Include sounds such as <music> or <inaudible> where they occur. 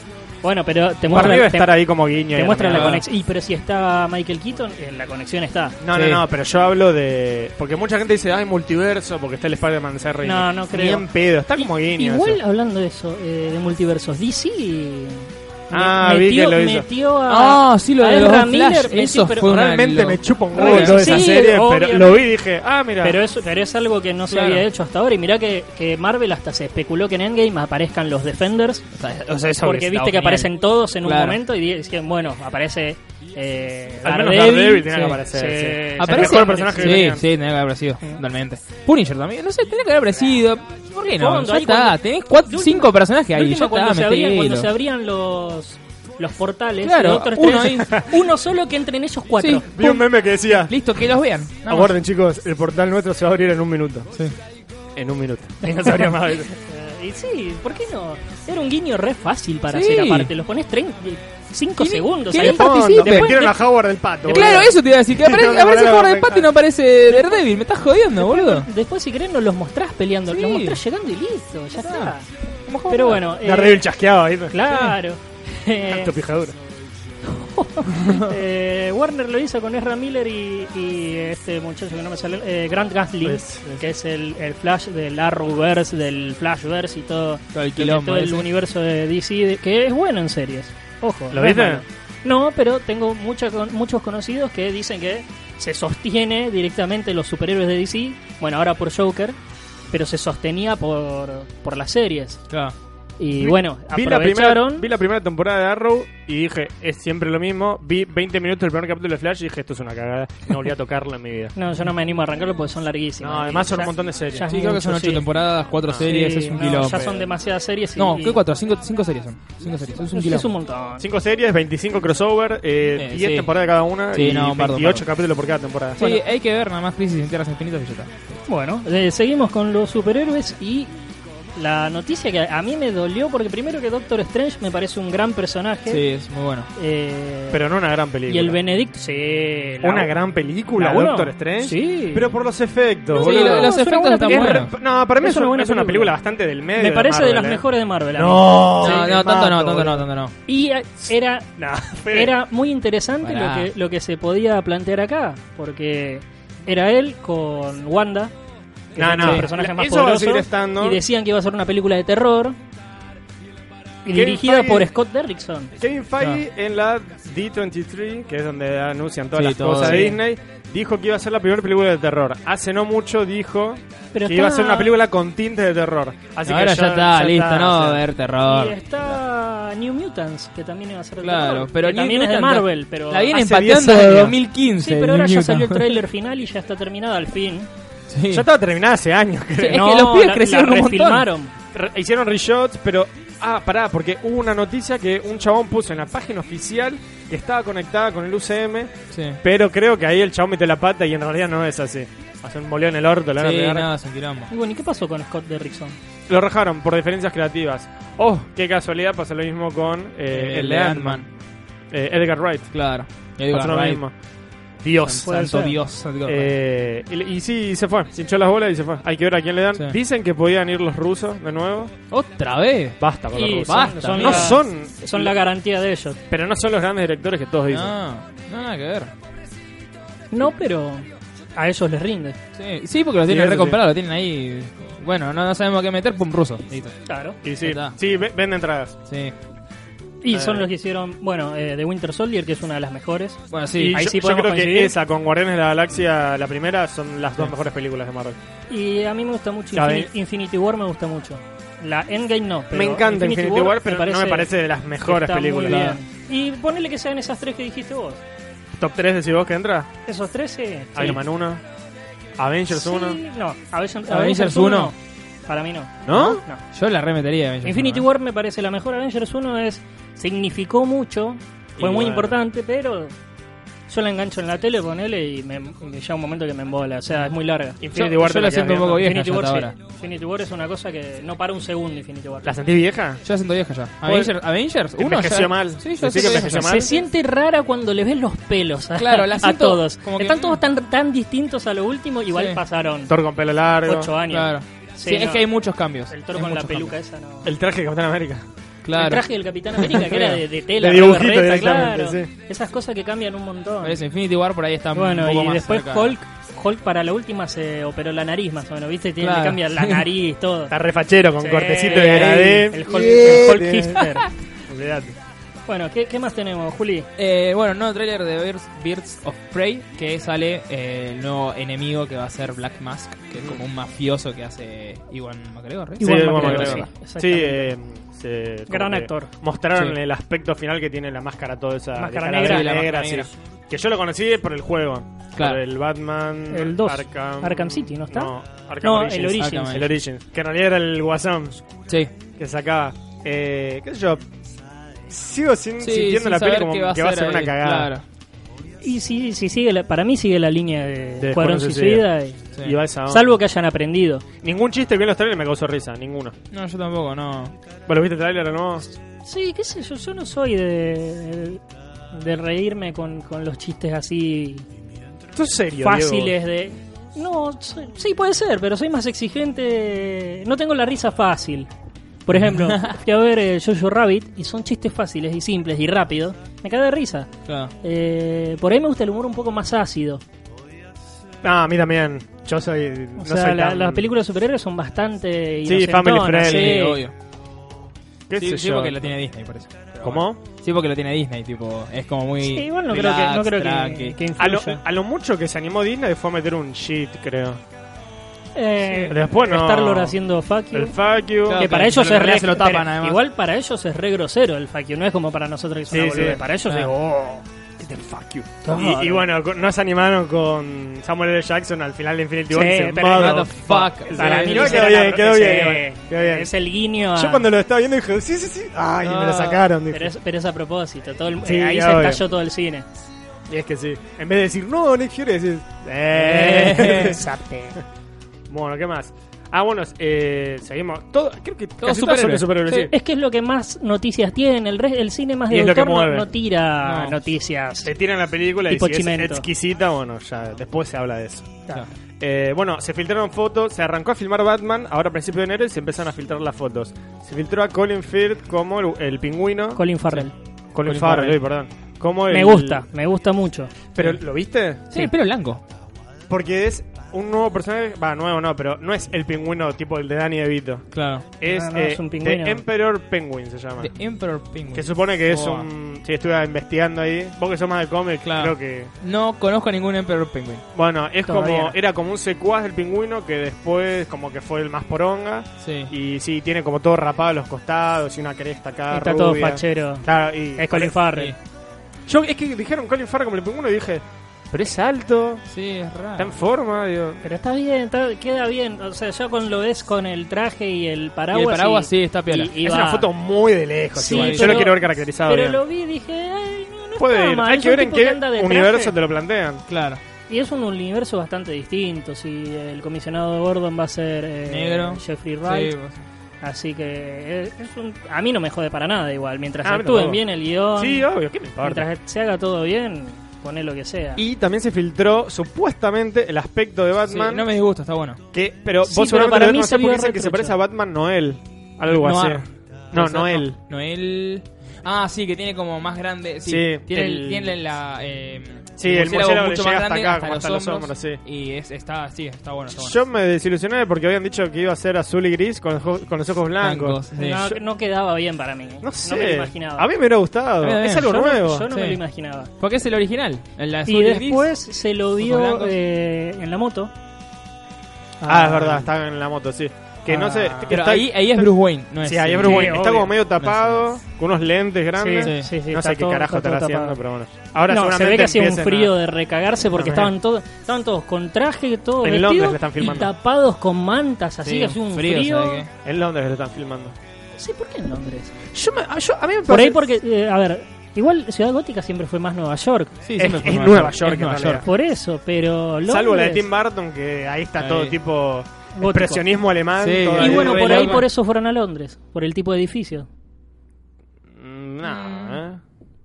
Bueno, pero te Para muestra, mí va a te- estar ahí como guiño. te y muestra la mierda. conexión. Y pero si está Michael Keaton, eh, la conexión está. No, Sí. no, no, pero yo hablo de porque mucha gente dice, "Ay, multiverso", porque está el Spider-Man de Sam Raimi. No, no creo. Bien pedo, está como guiño. Igual eso. hablando de eso, eh, de multiversos, DC me- Ah, vi metió, que lo hizo. metió a. Ah, sí, lo a de los Ezra dos Miller, Flash, eh, sí, eso pero, fue una- Realmente lo- me chupa un Realmente, huevo toda esa sí, serie, pero obviamente. lo vi y dije, "Ah, mira." pero eso, pero es algo que no se Claro. había hecho hasta ahora. Y mirá que, que Marvel hasta se especuló que en Endgame aparezcan los Defenders. O sea, o sea, eso hubiese Porque estado viste que genial. aparecen todos en un Claro. momento y dicen, bueno, aparece. Eh, Al menos Daredevil. Daredevil tenía que sí, aparecer. sí. sí. El Aparece mejor personaje que sí, tenían. Sí, tenía que haber aparecido, totalmente. Punisher también, no sé, tenía que haber aparecido. ¿Por qué no? Fondo, ya ahí está, cuando- tenés cuatro, de última- cinco personajes De ahí, última, ya está, cuando, se abrían, cuando metelo. se abrían los, los portales, Claro, los otros <laughs> uno tres- ahí. uno solo que entre en ellos cuatro. Sí. Vi un meme que decía, Listo, que los vean. Nada más. Aguarden chicos, el portal nuestro se va a abrir en un minuto. Eh, En un minuto. Y no se abrió <laughs> más. <laughs> Eh, y sí, ¿por qué no? Era un guiño re fácil para Sí. hacer aparte. Los pones 5 ¿Quién- segundos. quién ahí. es participe. Te Después- metieron a Howard del pato. Claro, boludo. eso te iba a <laughs> decir, que Sí, aparece, no, no, aparece no, jugador no, de no, pato y no aparece Daredevil, me estás jodiendo, boludo. Después, si querés, nos los mostrás peleando. Sí. Ah, Los mostrás llegando y listo, ya está. está. Como juego Pero de bueno, eh, Daredevil chasqueado ahí. <laughs> claro. Eh, Tanto pijadura. eh, Warner lo hizo con Ezra Miller y, y este muchacho que no me sale, eh, Grant Gustin, Pues, que es el, el Flash del Arrowverse, del Flashverse y todo, Todo el lo que- quilombo todo el ese. universo de DC, de- que es bueno en series. Ojo. no ¿Lo es viste? malo. No, pero tengo mucha con- muchos conocidos que dicen que se sostiene directamente los superhéroes de DC, bueno, ahora por Joker, pero se sostenía por, por las series. Claro. Y bueno, Vi la, primera, aprovecharon... vi la primera temporada de Arrow y dije, es siempre lo mismo. Vi 20 minutos del primer capítulo de Flash y dije, esto es una cagada. No volví a tocarlo en mi vida. No, yo no me animo a arrancarlo porque son larguísimas. No, además son Ya- un montón de series. ya es Sí, creo que mucho, son Ah, ocho sí. temporadas, cuatro series, Sí, es un no, quilombo. Ya son demasiadas series. y- No, y- ¿qué cuatro? Cinco, cinco series son. Cinco series, es un Es un quilombo. montón. Cinco series, 25 crossover, eh, Eh, 10 sí. temporadas cada una Sí, y no, un bardo, 28 bardo. capítulos por cada temporada. Sí, hay que ver nada más Crisis en Tierras Infinitas y ya está. Bueno, eh, seguimos con los superhéroes y la noticia que a mí me dolió porque primero que Doctor Strange me parece un gran personaje. Sí, es muy bueno. eh, Pero no una gran película. y el Benedict, sí. la- Una gran película, la uno. Doctor Strange. Sí. Pero por los efectos, Sí, boludo. lo- los es una efectos buena están Es buenos. re- No, para mí Es es, una, una buena es una película película. bastante del medio. me parece de, Marvel, las ¿eh? mejores de Marvel. a mí. No, No, te no, tanto no, mato, tanto no, boludo. tanto no. Y eh, era <laughs> Nah, Fede. Era muy interesante lo Pará. que, lo que se podía plantear acá, porque era él con Wanda, que No, es no, el personaje la- más eso va a poderoso, seguir estando. y decían que iba a ser una película de terror, y Kevin dirigida Feige- por Scott Derrickson. Kevin Feige en la D23, que es donde anuncian todas Sí, las todo, cosas de sí. Disney, dijo que iba a ser la primera película de terror. Hace no mucho dijo Pero que está- iba a ser una película con tintes de terror. Así que Ahora ya, está, listo, no, o sea, ver terror. Y está New Mutants, que también iba a ser de Claro, terror, pero que New también es de Mutants la- Marvel, pero... Ah, La viene hace empateando 10 desde años. 2015. Sí, pero ahora New ya salió el Mutants. tráiler final y ya está terminada al fin. <laughs> Sí. Ya estaba terminada hace años, creo. es que los pibes la- crecieron la un montón. refilmaron. Re- Hicieron reshots, pero. Ah, pará, porque hubo una noticia que un chabón puso en la página oficial que estaba conectada con el UCM, Sí. pero creo que ahí el chabón metió la pata y en realidad no es así. Hace un boleo en el orto, la van a Sí, pegar. no, es un quilombo. Y bueno, ¿y qué pasó con Scott Derrickson? Lo rajaron por diferencias creativas. Oh, qué casualidad, pasa lo mismo con eh, el de Ant-Man. Eh, Edgar Wright. Claro. Y ahí va, Pasó lo Wright. mismo. Dios. Puede Santo ser. Dios. Edgar Wright. Eh, y, y sí, se fue. Se hinchó las bolas y se fue. Hay que ver a quién le dan. Sí. Dicen que podían ir los rusos de nuevo. Otra vez. Basta con los Y rusos. basta, No la- son, son la garantía de ellos. pero no son los grandes directores que todos dicen. No, no nada que ver. No, pero a ellos les rinde. Sí, sí, porque lo Sí, tienen eso recomprado, lo tienen ahí. Bueno, no, no sabemos qué meter, pum, ruso. Listo. Claro. Y sí, Está. sí, ve- vende entradas. Sí. Y son los que hicieron, bueno, eh, The Winter Soldier, que es una de las mejores. Bueno, sí. Y ahí yo, sí yo podemos creo que coincidir. esa con Guardianes de la Galaxia, la primera, son las dos mejores películas de Marvel. Y a mí me gusta mucho Ya Infini- ves. Infinity, War, me gusta mucho. La Endgame no. pero me encanta Infinity, War, pero no me parece de las que mejores está muy películas. bien. Y ponele que sean esas tres que dijiste vos. Top 3 decís vos que entra. Esos tres, eh, sí. Iron Man 1, Avengers Sí, 1. No, Avengers, Avengers 1. 1. Para mí no. ¿No? Yo la remetería. Avengers, Infinity ¿no? War me parece la mejor. Avengers 1 es significó mucho, Y fue muy bueno. importante, pero yo la engancho en la tele, ponele, y me, me llega un momento que me embola. O sea, es muy larga. Infinity Yo- War yo te la la quedas siento un viendo. poco vieja Infinity ya War, hasta sí. ahora. Infinity War es una cosa que no para un segundo, Infinity War. ¿La sentís vieja? Yo la siento vieja ya. Avengers, Avengers Te uno ya- envejeció mal. Sí, yo la Decí que siento envejeció vieja. mal. Se siente rara cuando le ves los pelos a, Claro, la a siento todos. como que- Están todos tan, tan distintos a lo último, igual Sí. pasaron Thor con pelo largo. 8 años. Claro. Sí, Sí, es no. que hay muchos cambios. El toro Hay con la muchos peluca cambios. esa no. El traje de Capitán América. El Claro. traje del Capitán América <laughs> que era de, de tela, De dibujito re berreta, directamente, claro. Esas cosas que cambian un montón. Parece Infinity War por ahí está un Bueno, poco y más después cerca. Hulk, Hulk para la última se operó la nariz más o menos, ¿viste? Tiene Claro. que cambiar la nariz, todo. Está refachero con Sí, ahí, cortecito de gradé. El Hulk, el Hulk hipster. Olvídate. Bueno, ¿qué, qué más tenemos, Juli? Eh, bueno, nuevo trailer de Birds, Birds of Prey que sale eh, el nuevo enemigo que va a ser Black Mask, que es como un mafioso que hace Iwan McGregor. ¿es? Sí, Iwan Iwan McGregor, McGregor. sí, Sí, exactamente. eh, se- como Gran que actor. Mostraron Sí. el aspecto final que tiene la máscara toda esa. de Máscara calavera negra. Sí, la máscara sí. negra. Que yo lo conocí por el juego. Claro. Por el Batman. El dos. Arkham, Arkham City, ¿no está? No, Arkham No, Origins. el Origins. Arkham. El Origins. Que en realidad era el Guasón Sí. que sacaba. Eh, ¿Qué sé yo? Sigo sin, Sí, sintiendo sin la peli saber como qué que va a ser, ahí, una cagada. Claro. Y sí, sí, sigue la- para mí sigue la línea de, De Escuadrón Escuadrón Suicida. y- Sí. Y va esa onda. salvo que hayan aprendido. Ningún chiste que vi en los trailers me causó risa, ninguno. No, yo tampoco, no. ¿Vos lo viste el trailer o no? Sí, qué sé yo, yo no soy de, de reírme con, con los chistes así Esto es serio, fáciles de... No, soy- sí puede ser, pero soy más exigente. No tengo la risa fácil. Por <laughs> ejemplo, fui a ver eh, Jojo Rabbit y son chistes fáciles y simples y rápidos. Me cae de risa. Claro. Eh, por ahí me gusta el humor un poco más ácido. Ah, a mí también. Yo soy. no O sea, soy la- tan- las películas de superhéroes son bastante... Sí, inocentonas, family friendly, sí. Sí, obvio. ¿Qué sé Sí, sí, yo? porque lo tiene Disney, por eso. Pero ¿Cómo? bueno. Sí, porque lo tiene Disney, tipo. Es como muy. Sí, igual no creo que, no relax, creo que, tranqui. que A lo, influya. a lo mucho que se animó Disney fue a meter un shit, creo. Eh, Después no. Star-Lord haciendo fuck you. El fuck you. Claro, que para pero ellos en es realidad re, se lo tapan, pero además. Igual para ellos es re grosero el fuck you, no es como para nosotros que es una Sí, sí. boludez. Para ellos Claro. Este fuck you. Claro. Ah. Y, y bueno, con- no se animaron con Samuel L. Jackson al final de Infinity War. Sí, dice, pero "Mother motherfucker". es. fuck". Para mí Quedó le hicieron bien, la- quedó sí, bien. Quedó bien. Es el guiño a- Yo cuando lo estaba viendo dije, sí, sí, sí. Ay, y me lo sacaron. dije. Ah. pero es, pero es a propósito, todo el- Sí, eh, ahí se obvio. estalló todo el cine. Y es que sí. En vez de decir, no, Nick Fury, decís, <laughs> Eh, eh. zapé. bueno, ¿qué más? Ah, bueno, eh, seguimos. Todo, creo que Todos casi todos son de superhéroes. superhéroes, Sí. sí. Es que es lo que más noticias tiene. El, re- el cine más Y de es lo que autor no, mueve. no tira No. noticias. Se tiran la película y Tipo si es Chimento. exquisita, bueno, ya después se habla de eso. Claro. Eh, bueno, se filtraron fotos, se arrancó a filmar Batman ahora a principios de enero y se empezaron a filtrar las fotos. Se filtró a Colin Firth como el, el pingüino. Colin Farrell. Colin, Colin Farrell, Farrell. eh, perdón. Como Me el- gusta, me gusta mucho. ¿Pero lo viste? Sí, el pelo blanco. Porque es un nuevo personaje, va, nuevo no, pero no es el pingüino tipo el de Danny DeVito. Claro. Es, No, no, eh, es un pingüino. The Emperor Penguin se llama. The Emperor Penguin. Que supone que es Buah. un... Si estuve investigando ahí. Vos que sos más de cómic, Claro. creo que... No conozco a ningún Emperor Penguin. Bueno, es Todavía como no. era como un secuaz del pingüino que después como que fue el más poronga. Sí. Y sí, tiene como todo rapado a los costados y una cresta acá Está rubia. todo fachero. Claro, y... Es Colin Farrell. Sí. Yo es que dijeron Colin Farrell como el pingüino y dije... Pero es alto, Sí, es está en raro. forma, digo... Pero está bien, está- queda bien. O sea, ya con lo ves con el traje y el paraguas. Y el paraguas sí, está piola. y- y es va. una foto muy de lejos. Sí, igual. Yo pero- lo quiero ver caracterizado Pero bien. lo vi y dije, "Ay, no, no Puede está ir. mal, Hay es que un ver en tipo que qué anda de universo traje". te lo plantean. Claro. Y es un universo bastante distinto. Si el comisionado Gordon va a ser eh, Negro. Jeffrey Wright. Sí, vos- Así que eh, es un- a mí no me jode para nada igual. Mientras Ah, pero actúen no. bien el guión, Sí, obvio, ¿qué me importa? mientras se haga todo bien, poné lo que sea. Y también se filtró supuestamente el aspecto de sí, Batman. no me disgusta, está bueno. que, pero Sí, vos pero seguramente para lo mí no se sé por vio qué dicen que se retrucho. parece a Batman Noel. Algo Noir. así. No, Puede ser, Noel. Noel. Ah, sí, que tiene como más grande. Sí, Sí, tiene, el- tiene la. eh, Sí, el murciélago mucho le más llega hasta grande acá, como hasta los hombros, sí. Y es, está, sí, está bueno. Está bueno. Yo me desilusioné porque habían dicho que iba a ser azul y gris con, los jo- con los ojos blancos. Blancos, sí. no, Yo- no quedaba bien para mí. No, no sé. me lo imaginaba. A mí me hubiera gustado. A mí Es también. algo yo no, nuevo. yo no sí. me lo imaginaba. Porque es el original. El azul Y y gris. después se lo vio blancos. eh, en la moto. Ah, es verdad, está en la moto, sí. Que Ah, no sé. que Pero está- ahí, ahí es Bruce Wayne, ¿no es? Sí, ahí sí, es Bruce sí, Wayne. Está obvio. como medio tapado, con unos lentes grandes. Sí, Ah, no está sé qué todo- carajo está todo estará haciendo, tapado. pero bueno. Ahora no, se seguramente ve que hacía un empiecen a- frío de recagarse porque Ah, estaban todos estaban todos con traje, todos En vestidos Londres le están y filmando. tapados con mantas, así Sí, que hacía un frío, frío. ¿sabe qué? En Londres lo están filmando. Sí, ¿por qué en Londres? Yo me- ah, yo- a mí me Por ahí parece- porque, eh, a ver, igual Ciudad Gótica siempre fue más Nueva York. Sí, Es- siempre fue es Nueva Nueva York. York, es en Nueva realidad. York. Por eso, pero Londres... Salvo la de Tim Burton, que ahí está Ahí. todo tipo Gótico. expresionismo alemán. Sí, todo Y ahí. bueno, Re por ahí loco. por eso fueron a Londres, por el tipo de edificio. Mm, nah, eh.